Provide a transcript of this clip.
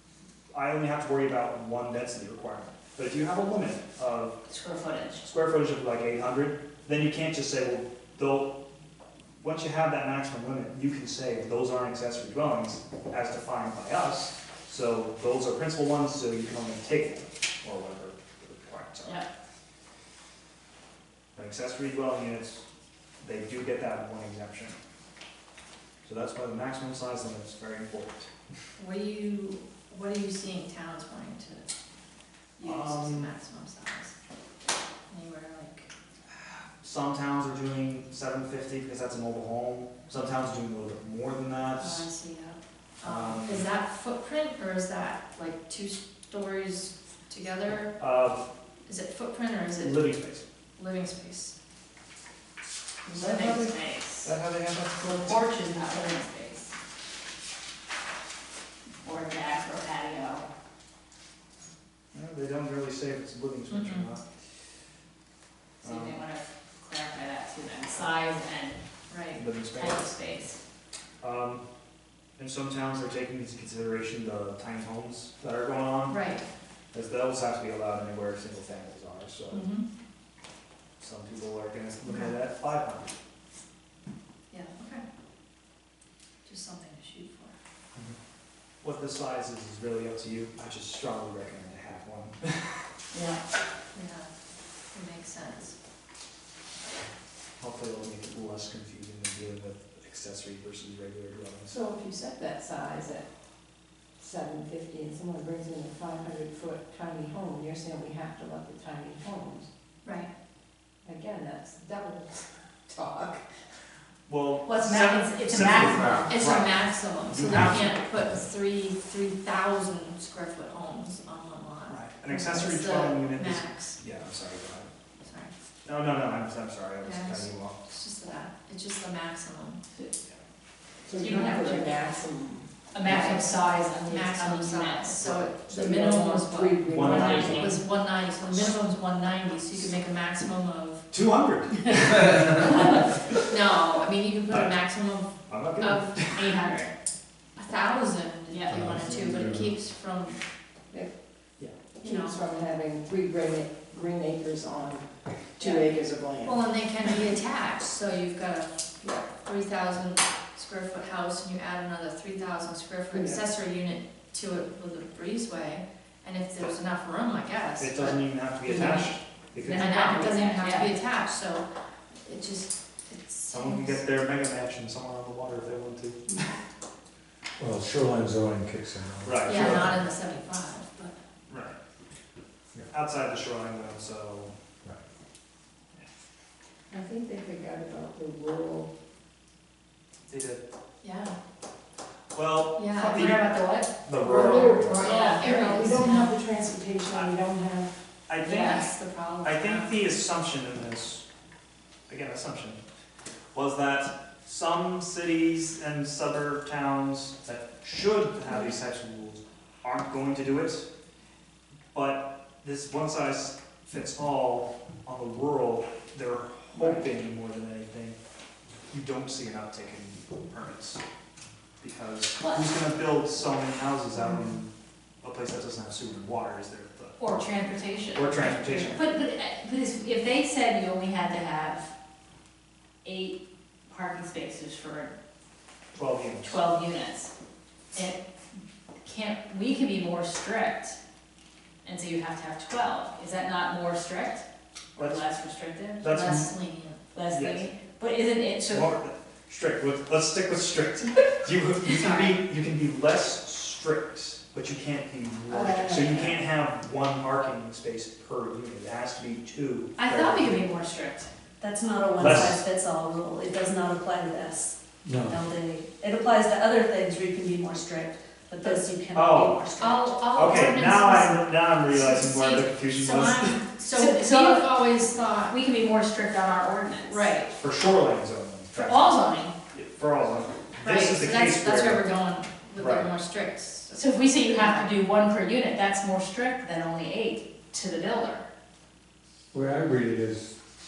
I only have to worry about one density requirement. But if you have a limit of square footage. square footage of like eight hundred, then you can't just say, well, they'll, once you have that maximum limit, you can say, those aren't accessory dwellings as defined by us, so those are principal ones, so you can only take them, or whatever the requirements are. Yeah. And Accessory dwelling units, they do get that one exemption. So that's why the maximum size limit is very important. What do you, what are you seeing towns wanting to use as a Um, maximum size? Anywhere like, Some towns are doing seven fifty because that's a mobile home, some towns are doing a little bit more than oh, that. I see that. Um, um, is that footprint or is that like two stories together? Uh, Is it footprint or is it Living space. living space? Is that how Living they- space. that how they have The that? porch is not living space. Or deck or patio. No, they don't really say if it's living space or Mhm. not. So you may want to clarify that too then, size and Right, Living type of space. space. Um, in some towns, they're taking into consideration the tiny homes that are going on, right. as those have to be allowed anywhere single families are, so Mm-hmm. some people are gonna look at that five hundred. Yeah, okay. Just something to shoot for. What the size is, is really up to you, I just strongly recommend to have one. Yeah. Yeah, it makes sense. Hopefully it'll make it less confusing than dealing with accessory versus regular dwellings. So if you set that size at seven fifty and someone brings in a five hundred foot tiny home, you're saying we have to let the tiny homes. Right. Again, that's double talk. Well. Well, it's seven- max, it's a seven- maximum. It's a Right. maximum, so You they have to. can't put three, three thousand square foot homes on one lot. Right, an accessory It's the dwelling unit is, Max, yeah, I'm sorry, go ahead. sorry, No, no, no, I'm, I'm sorry, I was Yeah, it's- cutting you off. it's just that, it's just the maximum. So You you don't have have a to- maximum. A maximum size on the, on Maximum the size, units. so it- So the you don't minimum want was three what? green One ones. ninety. It was one ninety, so the minimum is one ninety, so you can make a maximum of, Two hundred. no, I mean, you can put a maximum of I'm not gonna. of eight hundred. A thousand if Yeah. you wanted to, but it keeps from, you know. Keeps from having three green, green acres on two Yeah. acres of land. well, and they can be attached, so you've got a Yeah. three thousand square foot house and you add another three thousand square foot Yeah. accessory unit to it with a breezeway, and if there's enough room, I guess. It doesn't even have to be Yeah. attached. It And could, Yeah. that doesn't even have to be attached, so it just, it's. someone can get their mega mansion somewhere on the water if they want to. Well, shoreline zoning kicks in. right? Right. Yeah, not in the seventy-five, but. Right. Yeah. Outside the shoreline though, so. I think they forgot about the rural, They did, Yeah, well, yeah, I Talking forgot about the what? the Rural rural, areas. Yeah. we areas. don't have the transportation, we don't have, I think, That's the problem. I think the assumption in this, again, assumption, was that some cities and suburb towns that should have these types of rules aren't going to do it. But this one size fits all on the rural, they're hoping more than anything, you don't see an uptick in permits. Because who's gonna build so many houses out in a place that doesn't have sewer and water, is there, the- Or transportation. or transportation? But, but, uh, but if if they said you only had to have eight parking spaces for Twelve units. twelve units, it can't, we can be more strict, and so you have to have twelve, is that not more strict? Or That's- less restrictive, That's Less lenient. less yes. lenient, but isn't it, so, Well, strict, with- let's stick with strict. You, you can be, you can be less strict, but you can't be more strict. So you can't have one parking space per unit, it has to be two. I thought we could be more strict. That's not a one-size-fits-all rule, it does not apply to this, No, no, they, it applies to other things where you can be more strict, but this you cannot Oh. be more strict. All, all Okay, ordinances. now I'm, now I'm realizing where the See, confusion So was. I'm, so So- we've so- always thought, We can be more strict on our ordinance. right, For shoreline zoning. For all zoning, For all zoning. right, This is so the that's, case that's where where, we're going, with Right. the more strict. so if we say you have to do one per unit, that's more strict than only eight to the builder. the way I read it is,